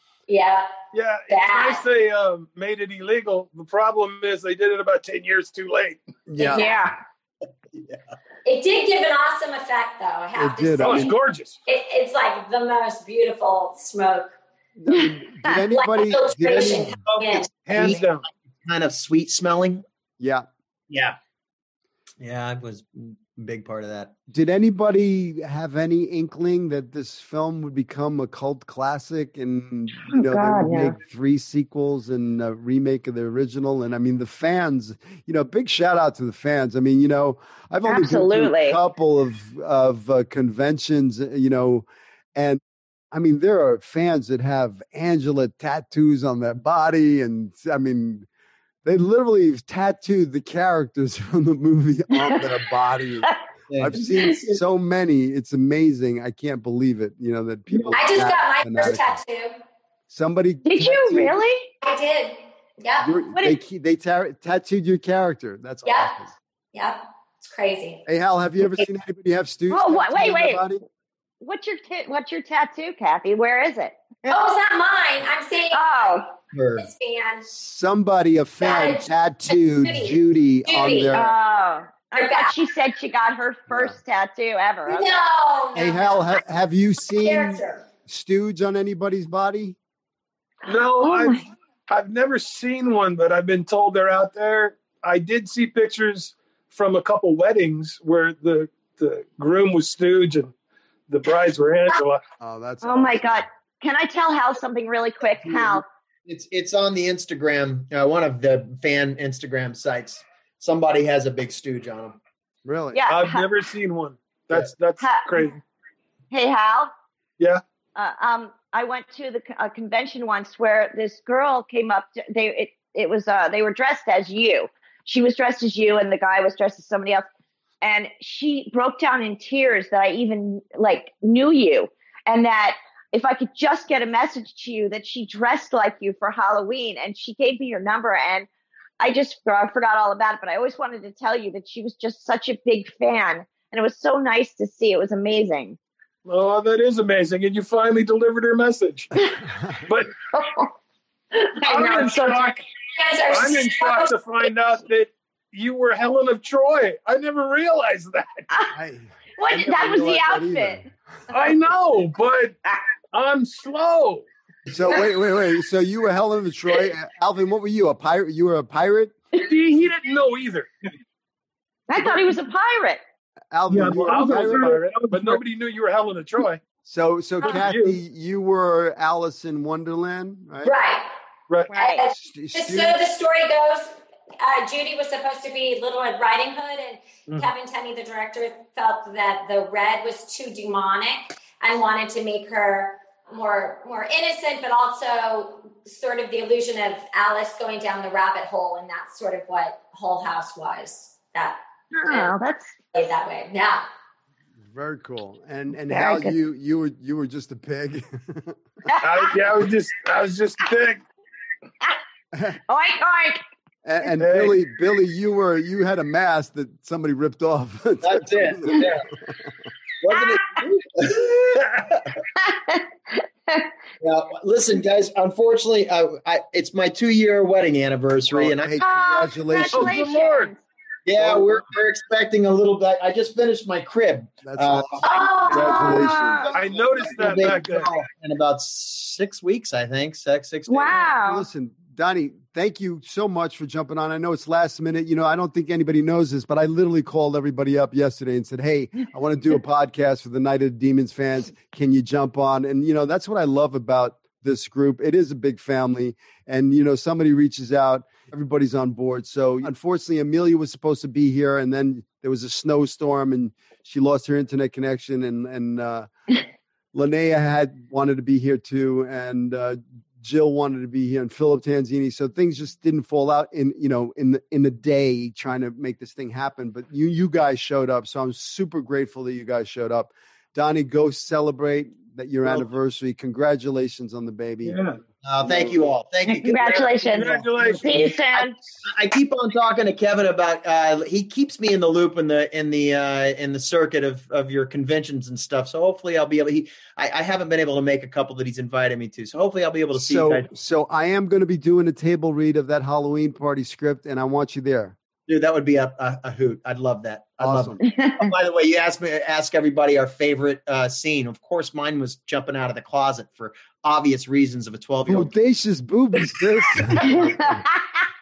Yeah. Yeah. It's nice they uh, made it illegal. The problem is they did it about 10 years too late. Yeah. Yeah. yeah. It did give an awesome effect, though. I have it to did. say. Oh, it's gorgeous. It, it's like the most beautiful smoke did anybody? did any, hands down. Kind of sweet smelling. Yeah. Yeah. Yeah, I was a big part of that. Did anybody have any inkling that this film would become a cult classic and you know God, they would yeah. make three sequels and a remake of the original? And I mean, the fans, you know, big shout out to the fans. I mean, you know, I've only Absolutely. been to a couple of of uh, conventions, you know, and I mean, there are fans that have Angela tattoos on their body, and I mean, they literally tattooed the characters from the movie on their body. I've seen so many; it's amazing. I can't believe it. You know that people. I just got my first tattoo. Somebody did tattooed. you really? I did. Yeah. They they, they tar- tattooed your character. That's yeah. Awesome. Yeah. It's crazy. Hey Hal, have you ever seen anybody have stooge? Oh, wait, wait what's your t- what's your tattoo, Cathy? Where is it? Oh, it's not mine. I'm saying oh. This fan. Somebody, a fan, tattooed Judy, Judy, on their. Oh, I thought she said she got her first tattoo ever. Okay. No. Hey, Hal, ha- have you seen Stooge on anybody's body? No, oh I've, I've never seen one, but I've been told they're out there. I did see pictures from a couple weddings where the the groom was Stooge and the brides were Angela. Oh, that's oh awesome. my god! Can I tell Hal something really quick? Mm-hmm. Hal, it's it's on the Instagram, uh, one of the fan Instagram sites. Somebody has a big stooge on them. Really? Yeah. I've never seen one. That's that's ha- crazy. Hey Hal. Yeah. Uh, um, I went to the a convention once where this girl came up. To, they it it was uh they were dressed as you. She was dressed as you, and the guy was dressed as somebody else and she broke down in tears that I even like knew you and that if I could just get a message to you that she dressed like you for Halloween and she gave me your number and I just I forgot all about it, but I always wanted to tell you that she was just such a big fan and it was so nice to see. It was amazing. Oh, that is amazing. And you finally delivered her message. but I'm in shock. I'm in shock to find out that you were Helen of Troy. I never realized that. I, what? I that was the outfit. I know, but I'm slow. So wait, wait, wait. So you were Helen of Troy, Alvin. What were you? A pirate? You were a pirate? He, he didn't know either. I thought he was a pirate. Alvin, yeah, well, Alvin was a pirate, but nobody knew you were Helen of Troy. So, so Cathy, you. you were Alice in Wonderland, right? Right. Right. right. Uh, so the story goes uh, Judy was supposed to be Little Red Riding Hood, and mm. Kevin Tenney, the director, felt that the red was too demonic and wanted to make her more more innocent, but also sort of the illusion of Alice going down the rabbit hole, and that's sort of what Hull House was. That oh, that's played that way. Yeah. Very cool. And and Very how good. you you were you were just a pig. I, yeah, I was just I was just a pig. oink oink. And, and hey. Billy, Billy, you were you had a mask that somebody ripped off. That's it. Yeah. Wasn't it? Ah! now, listen, guys. Unfortunately, I, I, it's my two-year wedding anniversary, oh, and I hey, ah, congratulations! Oh, congratulations. Yeah, oh, we're, we're expecting a little bit. I just finished my crib. That's uh, awesome. Congratulations! Ah! I noticed that back then. In about six weeks, I think. Six, six. Wow! Listen, Donnie, thank you so much for jumping on. I know it's last minute. You know, I don't think anybody knows this, but I literally called everybody up yesterday and said, Hey, I want to do a podcast for the Night of the Demons fans. Can you jump on? And, you know, that's what I love about this group. It is a big family. And, you know, somebody reaches out, everybody's on board. So unfortunately, Amelia was supposed to be here, and then there was a snowstorm and she lost her internet connection. And, and, uh, Linnea had wanted to be here too, and uh, Jill wanted to be here and Philip Tanzini. So things just didn't fall out in, you know, in the in the day trying to make this thing happen. But you you guys showed up. So I'm super grateful that you guys showed up. Donnie, go celebrate that your anniversary. Congratulations on the baby. Yeah. Uh, thank you all. Thank you. Congratulations. Congratulations. See you soon. I keep on talking to Kevin about. Uh, he keeps me in the loop in the in the uh, in the circuit of of your conventions and stuff. So hopefully I'll be able. He, I, I haven't been able to make a couple that he's invited me to. So hopefully I'll be able to see. you So, guys. so I am going to be doing a table read of that Halloween party script, and I want you there. Dude, that would be a, a, a hoot. I'd love that. I'd love it. Oh, by the way, you asked me ask everybody our favorite uh, scene. Of course, mine was jumping out of the closet for obvious reasons of a twelve year old. Bodacious boobies, Chris.